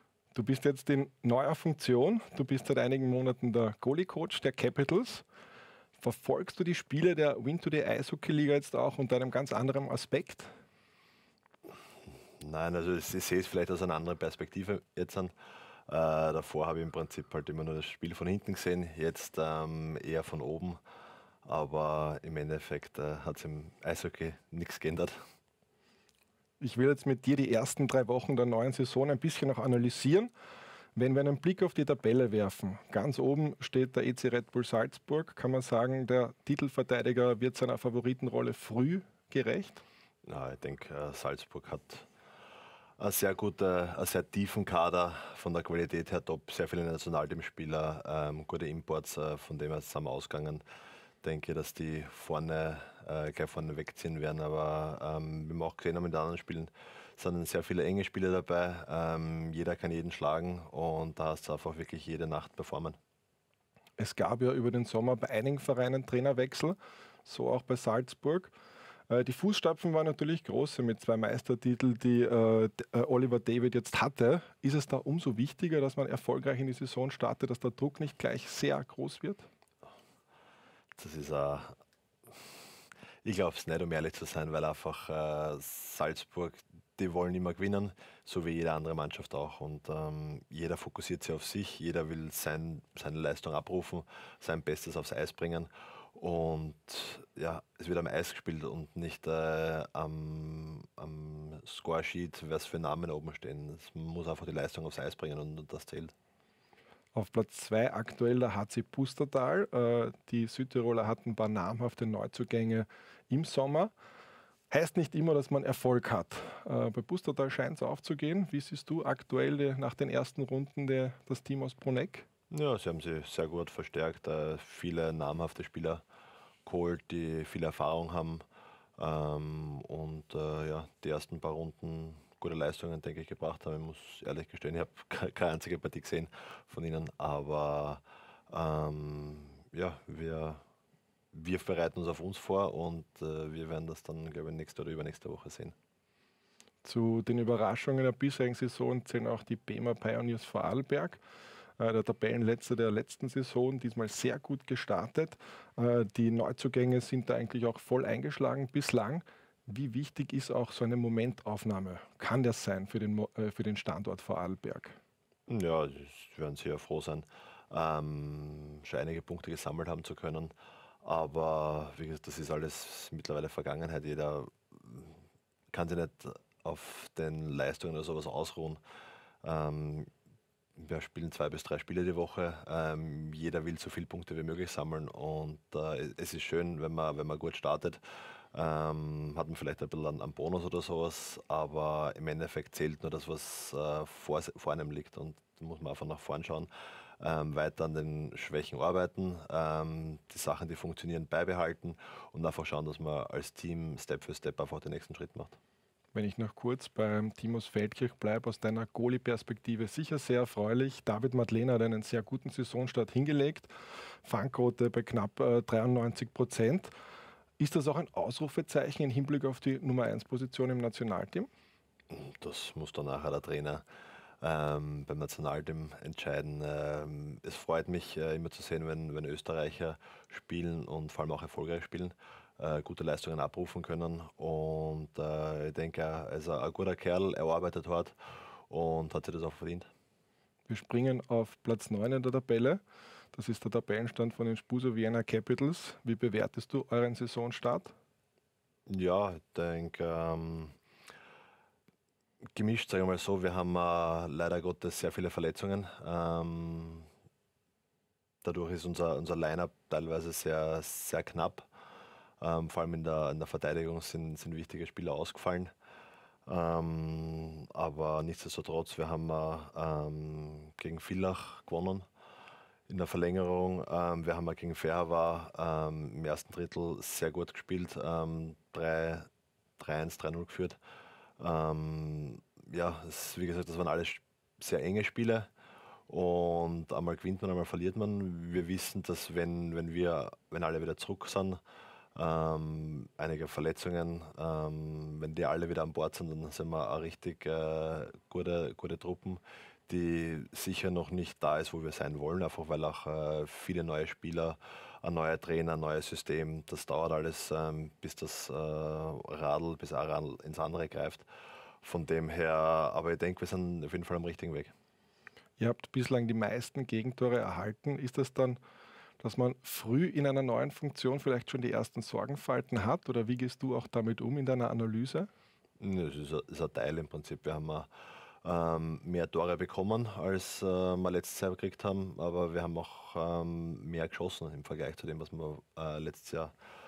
Du bist jetzt in neuer Funktion. Du bist seit einigen Monaten der Goalie-Coach der Capitals. Verfolgst du die Spiele der Win to the Eishockey Liga jetzt auch unter einem ganz anderen Aspekt? Nein, also ich sehe es vielleicht aus einer anderen Perspektive jetzt an. Äh, davor habe ich im Prinzip halt immer nur das Spiel von hinten gesehen, jetzt ähm, eher von oben. Aber im Endeffekt äh, hat es im Eishockey nichts geändert. Ich will jetzt mit dir die ersten drei Wochen der neuen Saison ein bisschen noch analysieren. Wenn wir einen Blick auf die Tabelle werfen, ganz oben steht der EC Red Bull Salzburg. Kann man sagen, der Titelverteidiger wird seiner Favoritenrolle früh gerecht? Ja, ich denke, äh, Salzburg hat einen sehr guten, einen sehr tiefen Kader von der Qualität her top, sehr viele Nationalteamspieler, ähm, gute Imports, äh, von dem her wir ausgegangen. Denke, dass die vorne äh, gleich vorne wegziehen werden, aber ähm, wie wir auch gesehen haben den anderen Spielen, sind sehr viele enge Spiele dabei. Ähm, jeder kann jeden schlagen und da hast du einfach wirklich jede Nacht performen. Es gab ja über den Sommer bei einigen Vereinen Trainerwechsel, so auch bei Salzburg. Äh, die Fußstapfen waren natürlich große mit zwei Meistertiteln, die äh, äh, Oliver David jetzt hatte. Ist es da umso wichtiger, dass man erfolgreich in die Saison startet, dass der Druck nicht gleich sehr groß wird? Das ist ein. Ich glaube es nicht, um ehrlich zu sein, weil einfach Salzburg, die wollen immer gewinnen, so wie jede andere Mannschaft auch. Und ähm, jeder fokussiert sich auf sich, jeder will sein, seine Leistung abrufen, sein Bestes aufs Eis bringen. Und ja, es wird am Eis gespielt und nicht äh, am, am Scoresheet, was für Namen oben stehen. Es muss einfach die Leistung aufs Eis bringen und, und das zählt. Auf Platz 2 aktuell der HC Pustertal. Äh, die Südtiroler hatten ein paar namhafte Neuzugänge im Sommer. Heißt nicht immer, dass man Erfolg hat. Äh, bei Pustertal scheint es aufzugehen. Wie siehst du aktuell nach den ersten Runden der, das Team aus Bruneck? Ja, sie haben sich sehr gut verstärkt. Äh, viele namhafte Spieler geholt, die viel Erfahrung haben. Ähm, und äh, ja, die ersten paar Runden gute Leistungen, denke ich, gebracht haben. Ich muss ehrlich gestehen, ich habe keine einzige Partie gesehen von ihnen. Aber ähm, ja, wir, wir bereiten uns auf uns vor und äh, wir werden das dann, glaube ich, nächste oder übernächste Woche sehen. Zu den Überraschungen der bisherigen Saison zählen auch die BEMA Pioneers Vorarlberg. Äh, der Tabellenletzte der letzten Saison, diesmal sehr gut gestartet. Äh, die Neuzugänge sind da eigentlich auch voll eingeschlagen bislang. Wie wichtig ist auch so eine Momentaufnahme? Kann das sein für den, äh, für den Standort Vorarlberg? Ja, wir werden sehr froh sein, ähm, schon einige Punkte gesammelt haben zu können. Aber wie gesagt, das ist alles mittlerweile Vergangenheit. Jeder kann sich nicht auf den Leistungen oder sowas ausruhen. Ähm, wir spielen zwei bis drei Spiele die Woche. Ähm, jeder will so viele Punkte wie möglich sammeln und äh, es ist schön, wenn man, wenn man gut startet. Ähm, hat man vielleicht ein bisschen einen Bonus oder sowas, aber im Endeffekt zählt nur das, was äh, vor, vor einem liegt und da muss man einfach nach vorn schauen. Ähm, weiter an den Schwächen arbeiten, ähm, die Sachen, die funktionieren, beibehalten und einfach schauen, dass man als Team Step für Step einfach den nächsten Schritt macht wenn ich noch kurz beim Timos Feldkirch bleibe, aus deiner Goalie-Perspektive sicher sehr erfreulich. David Madlena hat einen sehr guten Saisonstart hingelegt, Fangquote bei knapp äh, 93 Prozent. Ist das auch ein Ausrufezeichen im Hinblick auf die Nummer 1 Position im Nationalteam? Das muss dann nachher der Trainer ähm, beim Nationalteam entscheiden. Ähm, es freut mich äh, immer zu sehen, wenn, wenn Österreicher spielen und vor allem auch erfolgreich spielen äh, gute Leistungen abrufen können. Und äh, ich denke, er ist ein guter Kerl, er arbeitet hart und hat sich das auch verdient. Wir springen auf Platz 9 in der Tabelle. Das ist der Tabellenstand von den Spuso Vienna Capitals. Wie bewertest du euren Saisonstart? Ja, ich denke, ähm, gemischt, sagen wir mal so. Wir haben äh, leider Gottes sehr viele Verletzungen. Ähm, dadurch ist unser, unser Line-up teilweise sehr, sehr knapp. Ähm, vor allem in der, in der Verteidigung sind, sind wichtige Spieler ausgefallen. Ähm, aber nichtsdestotrotz, wir haben ähm, gegen Villach gewonnen in der Verlängerung. Ähm, wir haben gegen Ferhava ähm, im ersten Drittel sehr gut gespielt, ähm, 3-1, 3-0 geführt. Ähm, ja, es, wie gesagt, das waren alles sehr enge Spiele. Und einmal gewinnt man, einmal verliert man. Wir wissen, dass wenn, wenn wir, wenn alle wieder zurück sind, ähm, einige Verletzungen, ähm, wenn die alle wieder an Bord sind, dann sind wir eine richtig äh, gute, gute Truppen, die sicher noch nicht da ist, wo wir sein wollen, einfach weil auch äh, viele neue Spieler, ein neuer Trainer, ein neues System, das dauert alles, ähm, bis das äh, Radl, bis ein Radl ins andere greift. Von dem her, aber ich denke, wir sind auf jeden Fall am richtigen Weg. Ihr habt bislang die meisten Gegentore erhalten. Ist das dann, dass man früh in einer neuen Funktion vielleicht schon die ersten Sorgenfalten hat? Oder wie gehst du auch damit um in deiner Analyse? Das ist ein, ist ein Teil im Prinzip. Wir haben ähm, mehr Tore bekommen, als äh, wir letztes Jahr gekriegt haben, aber wir haben auch ähm, mehr geschossen im Vergleich zu dem, was wir äh, letztes Jahr